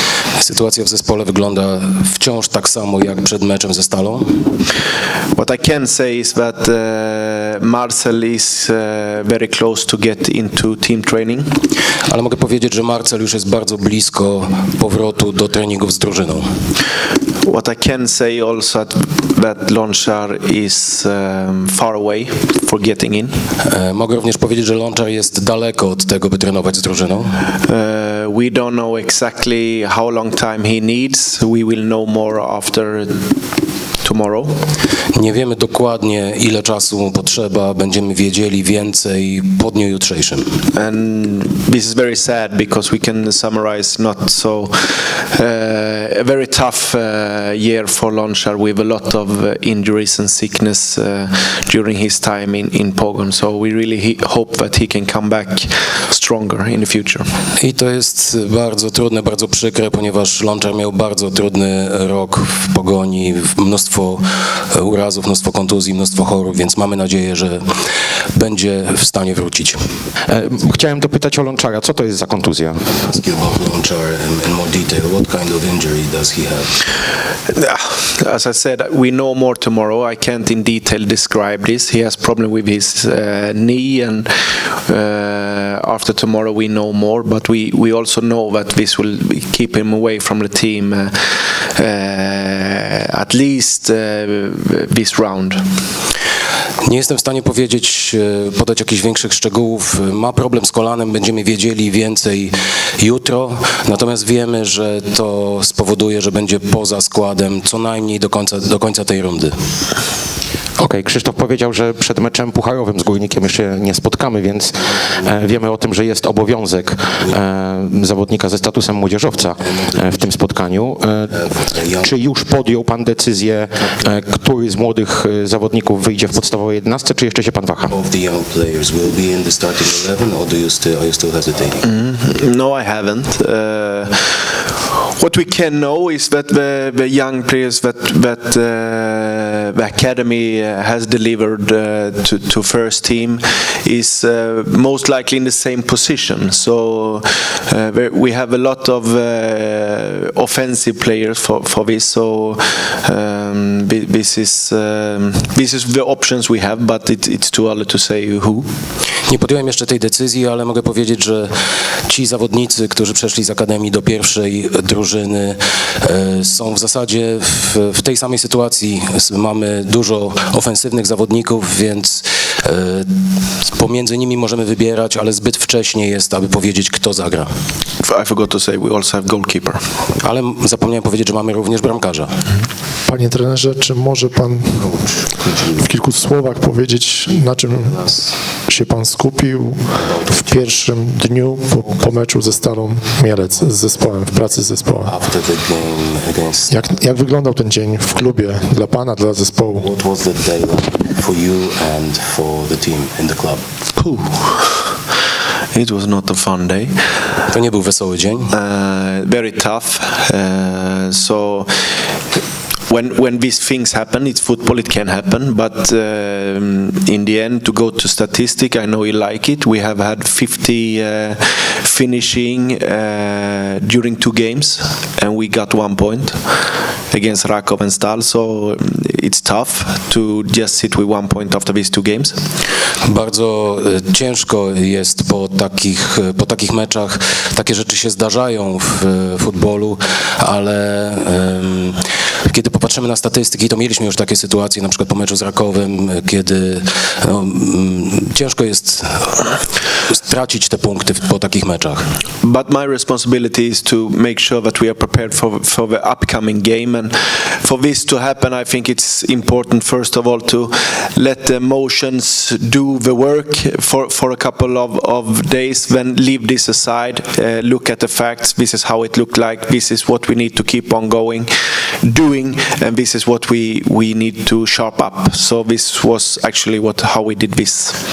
Sytuacja w zespole wygląda wciąż tak samo jak przed meczem ze Stalą. What I can say is that uh, Marcel is uh, very close to get into team training. Ale mogę powiedzieć, że Marcel już jest bardzo blisko powrotu do treningów z drużyną. What I can say also that, Lonchar is um, far away for getting in. E, Mogę również powiedzieć, że Lonczar jest daleko od tego, by trenować z drużyną. Uh, we don't know exactly how long time he needs. We will know more after tomorrow. Nie wiemy dokładnie, ile czasu mu potrzeba. Będziemy wiedzieli więcej po dniu jutrzejszym. And this is very sad because we can summarize not so uh, a very tough uh, year for Lonchar with a lot of uh, injuries and sickness uh, during his time in, in Pogon. So we really hope that he can come back stronger in the future. I to jest bardzo trudne, bardzo przykre, ponieważ Lonczar miał bardzo trudny rok w pogoni, mnóstwo e, urazów, mnóstwo kontuzji, mnóstwo chorób, więc mamy nadzieję, że będzie w stanie wrócić. Chciałem dopytać o Lonczara. Co to jest za kontuzja? Ask you about Lonchar in more detail. What kind of injury does he have? As I said, we know more tomorrow. I can't in detail describe this. He has problem with his uh, knee, and uh, after tomorrow we know more. But we, we also know that this will keep him away from the team uh, uh, at least this round. Nie jestem w stanie powiedzieć, e, podać jakichś większych szczegółów. Ma problem z kolanem, będziemy wiedzieli więcej jutro. Natomiast wiemy, że to spowoduje, że będzie poza składem co najmniej do końca, do końca tej rundy. Okej, Krzysztof powiedział, że przed meczem pucharowym z Górnikiem jeszcze nie spotkamy, więc e, wiemy o tym, że jest obowiązek e, zawodnika ze statusem młodzieżowca e, w tym spotkaniu. E, czy już podjął pan decyzję, e, który z młodych zawodników wyjdzie w podstawowej 11, czy jeszcze się pan waha? Of the young players will be in the starting 11 or do you still, are you still hesitating? No, I haven't. Uh, what we can know is that the, the young players that that uh, the academy uh, has delivered uh, to, to first team is uh, most likely in the same position. So uh, we have a lot of uh, offensive players for, for this. So um, this is um, this is the options we have, but it, it's too early to say who. Nie podjąłem jeszcze tej decyzji, ale mogę powiedzieć, że ci zawodnicy, którzy przeszli z Akademii do pierwszej drużyny, e, są w zasadzie w, w tej samej sytuacji. Mamy dużo ofensywnych zawodników, więc e, pomiędzy nimi możemy wybierać, ale zbyt wcześnie jest, aby powiedzieć, kto zagra. I forgot to say we also have goalkeeper. Ale zapomniałem powiedzieć, że mamy również bramkarza. Panie trenerze, czy może pan w kilku słowach powiedzieć, na czym się pan skupił w pierwszym dniu po, po meczu ze Starą Mielec, z zespołem, w pracy z zespołem? Jak, jak wyglądał ten dzień w klubie dla pana, dla zespołu? What was the day like for you and for the team in the club? It was not a fun day. To nie był wesoły dzień. Uh, very tough. Uh, so when when these things happen, it's football. It can happen. But um, in the end, to go to statistic, I know you like it. We have had 50 uh, finishing uh, during two games, and we got one point against Rakov and Stal. So um, it's tough to just sit with one point after these two games. Bardzo ciężko jest po takich, po takich meczach. Takie rzeczy się zdarzają w futbolu, ale em, kiedy popatrzymy na statystyki, to mieliśmy już takie sytuacje, na przykład po meczu z Rakowem, kiedy no, mm, ciężko jest stracić te punkty po takich meczach. But my responsibility is to make sure that we are prepared for, for the upcoming game. And for this to happen, I think it's important, first of all, to let the emotions do the work for, for a couple of, of days, then leave this aside, uh, look at the facts. This is how it looked like. This is what we need to keep on going, doing and this is what we we need to sharp up. So this was actually what how we did this.